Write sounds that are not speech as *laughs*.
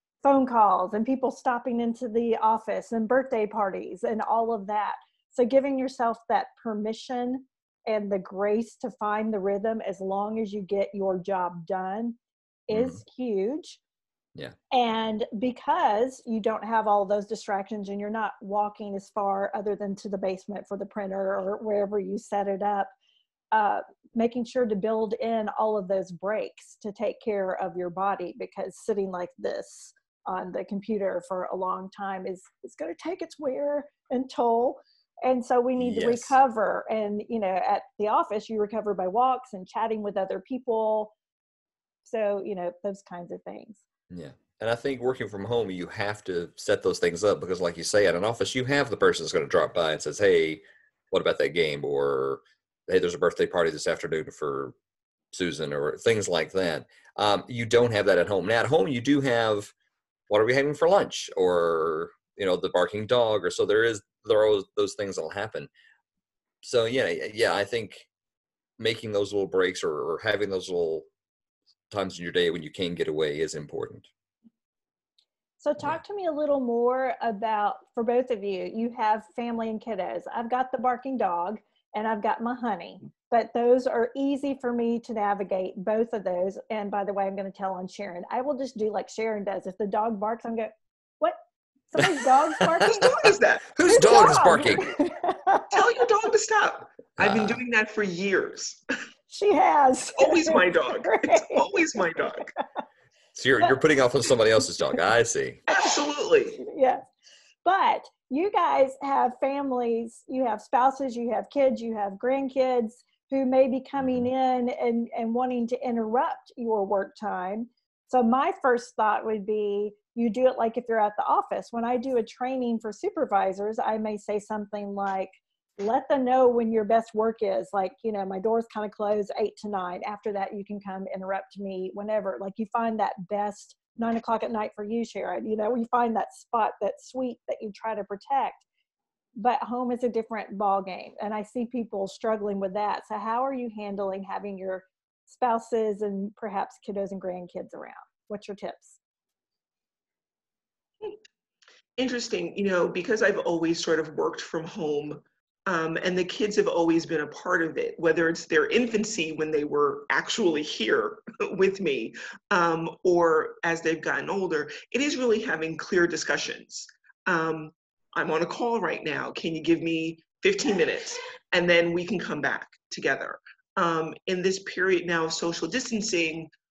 phone calls and people stopping into the office and birthday parties and all of that so giving yourself that permission and the grace to find the rhythm as long as you get your job done is mm-hmm. huge yeah. And because you don't have all those distractions and you're not walking as far other than to the basement for the printer or wherever you set it up, uh, making sure to build in all of those breaks to take care of your body because sitting like this on the computer for a long time is is going to take its wear and toll and so we need yes. to recover and you know at the office you recover by walks and chatting with other people so you know those kinds of things yeah. And i think working from home you have to set those things up because like you say at an office you have the person that's going to drop by and says hey what about that game? or hey there's a birthday party this afternoon for susan or things like that. Um, you don't have that at home. Now at home you do have what are we having for lunch? or you know the barking dog or so there is there are those things that'll happen. So yeah yeah i think making those little breaks or, or having those little times in your day when you can get away is important. So talk to me a little more about for both of you you have family and kiddos. I've got the barking dog and i've got my honey but those are easy for me to navigate both of those. And by the way i'm going to tell on sharon. I will just do like sharon does. If the dog barks i'm going what? Somebody's dog's *laughs* barking? Whose dog is that? Whose dog, dog, is barking? *laughs* Tell your dog to stop. I've been ah. doing that for years *laughs* she has. Always my dog. *laughs* It's always my dog. So you're, you're putting off on somebody else's dog. I see. Absolutely. Yes. But you guys have families you have spouses you have kids you have grandkids who may be coming mm-hmm. in and, and wanting to interrupt your work time. So, my first thought would be you do it like if you're at the office. When I do a training for supervisors, I may say something like, let them know when your best work is. Like, you know, my doors kind of close eight to nine. After that, you can come interrupt me whenever. Like, you find that best nine o'clock at night for you, Sharon. You know, you find that spot, that suite that you try to protect but home is a different ball game and i see people struggling with that so how are you handling having your spouses and perhaps kiddos and grandkids around what's your tips interesting you know because i've always sort of worked from home um, and the kids have always been a part of it whether it's their infancy when they were actually here *laughs* with me um, or as they've gotten older it is really having clear discussions um, I'm on a call right now. Can you give me 15 minutes? And then we can come back together. Um, in this period now of social distancing,